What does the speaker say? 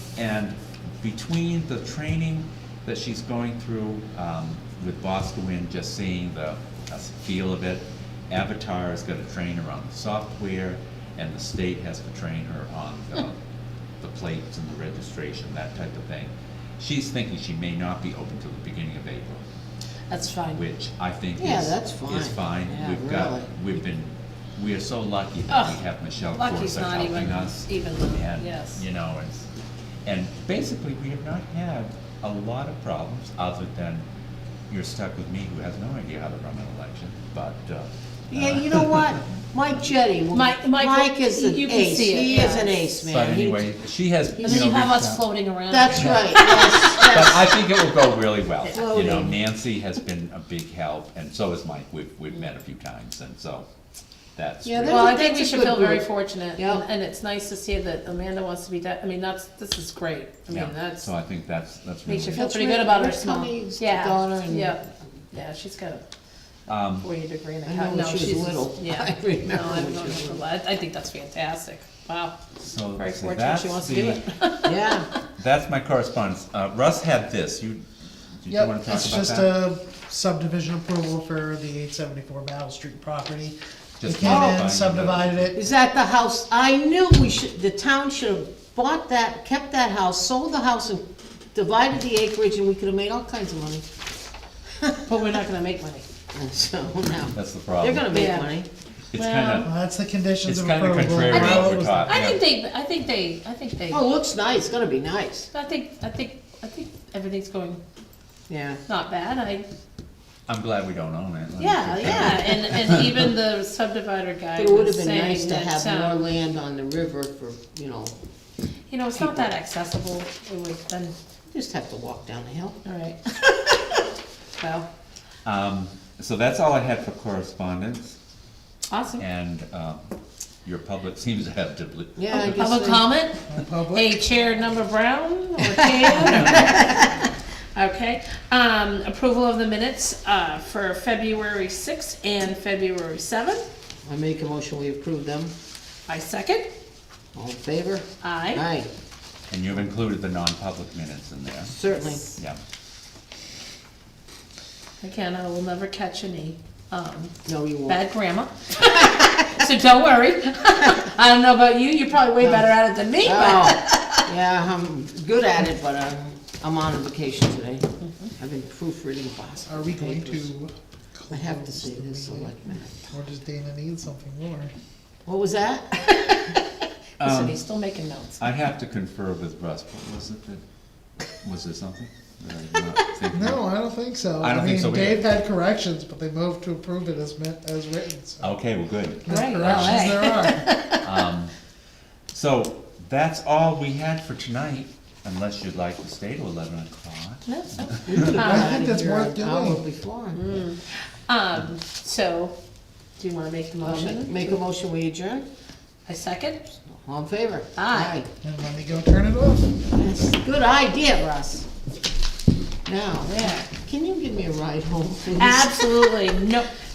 And between the training that she's going through um, with Boscoon, just seeing the uh, feel of it, Avatar has got to train her on the software, and the state has to train her on Hmm. the, the plates and the registration, that type of thing. She's thinking she may not be open till the beginning of April That's fine. which I think Yeah, is, that's fine. is fine. Yeah, We've got, really. we've been, we are so lucky that we Ugh, have Michelle Lucky's Corsa not even, helping us. even, And, yes. you know, it's, and basically, we have not had a lot of problems other than you're stuck with me who has no idea how to run an election, but, uh. Yeah, you know what? Mike Jetty, will- Mike- Mike will- Mike is an you can ace. see it, He is yeah. an ace, man. But He- anyway, she has, you And then you know, have reached us out. floating around. That's right, yes, But yes. I think it will go really well. You know, Floating. Nancy has been a big help, and so has Mike. We've, we've met a few times, and so that's. Yeah, really- Well, I That's a- think we that's a should good feel very group. fortunate, Yeah. and and it's nice to see that Amanda wants to be, de- I mean, that's, this is great. I mean, yeah. that's, So I think that's, that's makes you really. feel That's pretty Rick- good about her Rick small. Cummings' Yeah, daughter and- Yeah, yeah, she's got a Um, forty degree in I know when accounting. No, she was she's- little. Yeah. I remember No, when I've known she her was for a little. while. I I think that's fantastic. Wow. So Very so fortunate that's she wants to do the- it. Yeah, That's my correspondence. Uh, Russ had this. You, did you want to talk It's about just uh, that? a subdivision approval for the eight seventy-four Battle Street property. They Just came modifying in, the- subdivided it, is that the house? I knew we should, the town should have bought that, kept that house, sold the house and divided the acreage and we could have made all kinds of money. But we're not gonna make money. And so now, That's the they're problem. gonna make Yeah. money. It's well, well, kind that's the of, conditions it's of kind approval. of contrary to I what think- we're taught. I yeah. think they, I think they, I think they, Oh, it looks nice, it's gonna be nice. I think, I think, I think everything's going Yeah. not bad. I, I'm glad we don't own it. Let me yeah, put yeah, that and, and even the subdivider guy But It would was have been nice saying to that, have more um, land on the river for, you know, you know, it's not that accessible. It would have been, just have to walk down the hill. all right. Well, in. Um, so that's all I had for correspondence, awesome. and, um, your public seems to have deli- Yeah, I guess. Public they- comment? Public, A chair number brown or tan? Okay, um, approval of the minutes, uh, for February sixth and February seventh. I make a motion, we approve them. I second. All in favor? Aye. Aye, and you've included the non-public minutes in there, certainly. yeah. Again, I will never catch any, um, No, you won't. bad grammar. So don't worry. I don't know about you, you're probably way better at it than me, but. Oh, yeah, I'm good at it, but I'm, I'm on vacation today. Mm-hmm. I've been proofreading Boston. are we going papers. to? I have to say this, selectmen. Or does Dana need something more? What was that? Listen, Um, he's still making notes. I have to confer with Russ, but was it the, was there something that I'm not thinking of? No, I don't think so. I don't think so mean, either. Dave had corrections, but they moved to approve it as meant, as written, so. Okay, well, good. What Right, well, hey. Corrections there are. Um, So that's all we had for tonight, unless you'd like to stay to eleven o'clock. No, no. We could've been I think outta that's here worth an hour doing. Before. Mm-hmm. Um, so, do you wanna make the I'll ma- motion? Make a motion, we adjourn? I second? All in favor? Aye. And let me go turn it off. Aye. That's a good idea, Russ. Now, Yeah. can you give me a ride home, please? Absolutely, no,